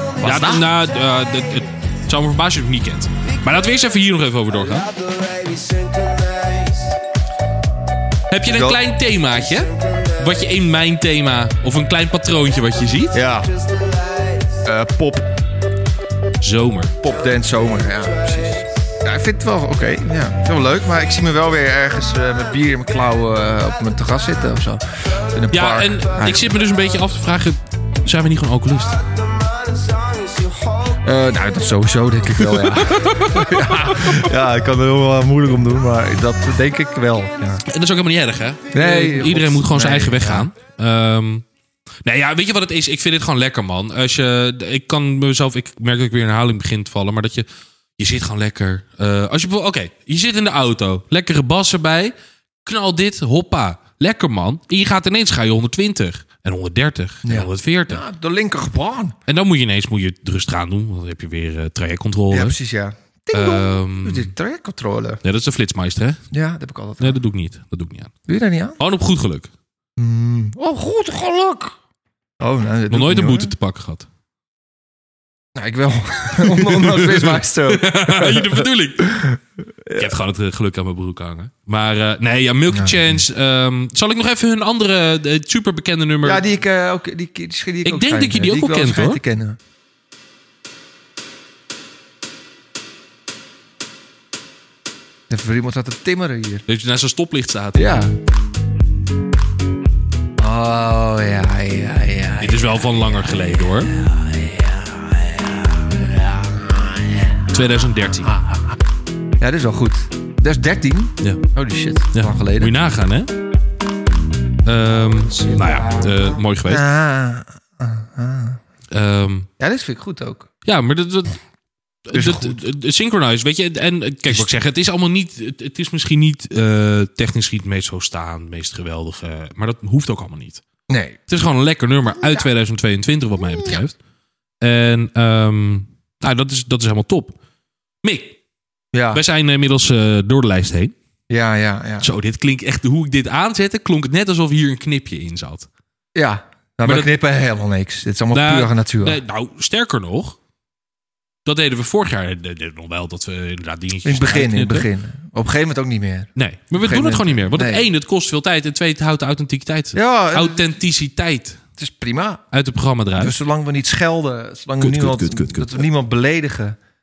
ja, dat? nou, eh, dat- het, het zou me verbazen als je het niet kent. Maar laten we eerst even hier nog even over doorgaan. Heb je een Wel- klein themaatje? Wat je in mijn thema, of een klein patroontje wat je ziet? Ja. Eh, pop. Zomer. Popdance zomer, ja, precies. Ja, ik vind het wel oké. Ja, ik vind het wel leuk, maar ik zie me wel weer ergens eh, met bier in mijn klauwen eh, op mijn terras zitten of zo. In een Ja, park. en Ah, ik zit me dus een beetje af te vragen, zijn we niet gewoon alcoholist? eh, nou, dat sowieso denk ik wel, ja. ja. ja, ik kan er heel eh, moeilijk om doen, maar dat denk ik wel. Ja. En dat is ook helemaal niet erg, hè? Nee, Eh, Iedereen God, moet gewoon zijn nee, eigen weg ja. gaan. Ehm, nee, ja, weet je wat het is? Ik vind dit gewoon lekker, man. Als je, ik kan mezelf... Ik merk dat ik weer in herhaling begin te vallen. Maar dat je... Je zit gewoon lekker. Eh, als je bijvoorbeeld... Oké, je zit in de auto. Lekkere bas erbij. Knal dit. Hoppa. Lekker, man. En je gaat ineens ga je 120. En 130. En Ja. 140. Ah, De linkerbaan. En dan moet je ineens moet je het rustig aan doen. Want dan heb je weer eh, trajectcontrole. Ja, precies, ja. Ding dong. Ehm, Dit is trajectcontrole. nee, dat is de flitsmeister, hè? Ja, dat heb ik altijd. Nee, dat doe ik niet. Dat doe ik niet aan. Doe je daar niet aan? Gewoon op goed geluk. Oh, goed geluk. Oh, nou, dat Nog doe ik nooit niet, een boete hoor. te pakken gehad. Nou, ik wel. Onder andere Quizmaster. Ja, de bedoeling. Ik heb gewoon het eh, geluk aan mijn broek hangen. Maar eh, nee, ja, Milky Chance. ehm, zal ik nog even hun andere eh, superbekende nummer... Ja, die ik eh, ook. Die, die, die, die ik Ik ook denk dat schijn, ik die eh, ook wel wel kent, schijn hoor. te kennen. Even voor iemand aan te timmeren hier. Dat je naast zo'n stoplicht staat. Ja. Oh ja, ja, ja. Dit is wel van langer geleden, hoor. 2013. Ah. Ja, dit is wel goed. Dat is 13. Ja. Holy shit, ja. lang Moet je geleden. nagaan, hè? Ehm, nou ja, eh, mooi geweest. nou- Ah, Ehm, ja, dit vind ik goed ook. Ja, maar dat... dat is dat- goed. dat- dat- synchronize, weet je. En eh, kijk, wat ik zeg, het is allemaal niet... Het, het is misschien niet eh, technisch niet het meest zo staan, het meest geweldige. Maar dat hoeft ook allemaal niet. Nee. Het is gewoon een lekker nummer uit 2022, wat mij betreft. En ehm, nou, dat, is, dat is helemaal top. Mick, Ja, wij zijn inmiddels eh, door de lijst heen. ja, ja. Ja, Zo, dit klinkt echt... Hoe ik dit aanzette, klonk het net alsof hier een knipje in zat. ja. Nou, maar we dat- knippen helemaal niks. Dit is allemaal Nou, pure natuur. nee, nou, sterker nog... Dat deden we vorig jaar eh, deden we nog wel, dat we inderdaad dingetjes... in het begin, in het uitknipten. begin. Op een gegeven moment ook niet meer. Nee, maar we gegeven doen het moment- gewoon niet meer. Want Nee. één, het kost veel tijd. En twee, het houdt de authenticiteit. Ja, eh, Authenticiteit het is prima. uit het programma eruit. Dus zolang we niet schelden, zolang Kut, we kut, niemand, kut, kut, kut. dat we niemand beledigen,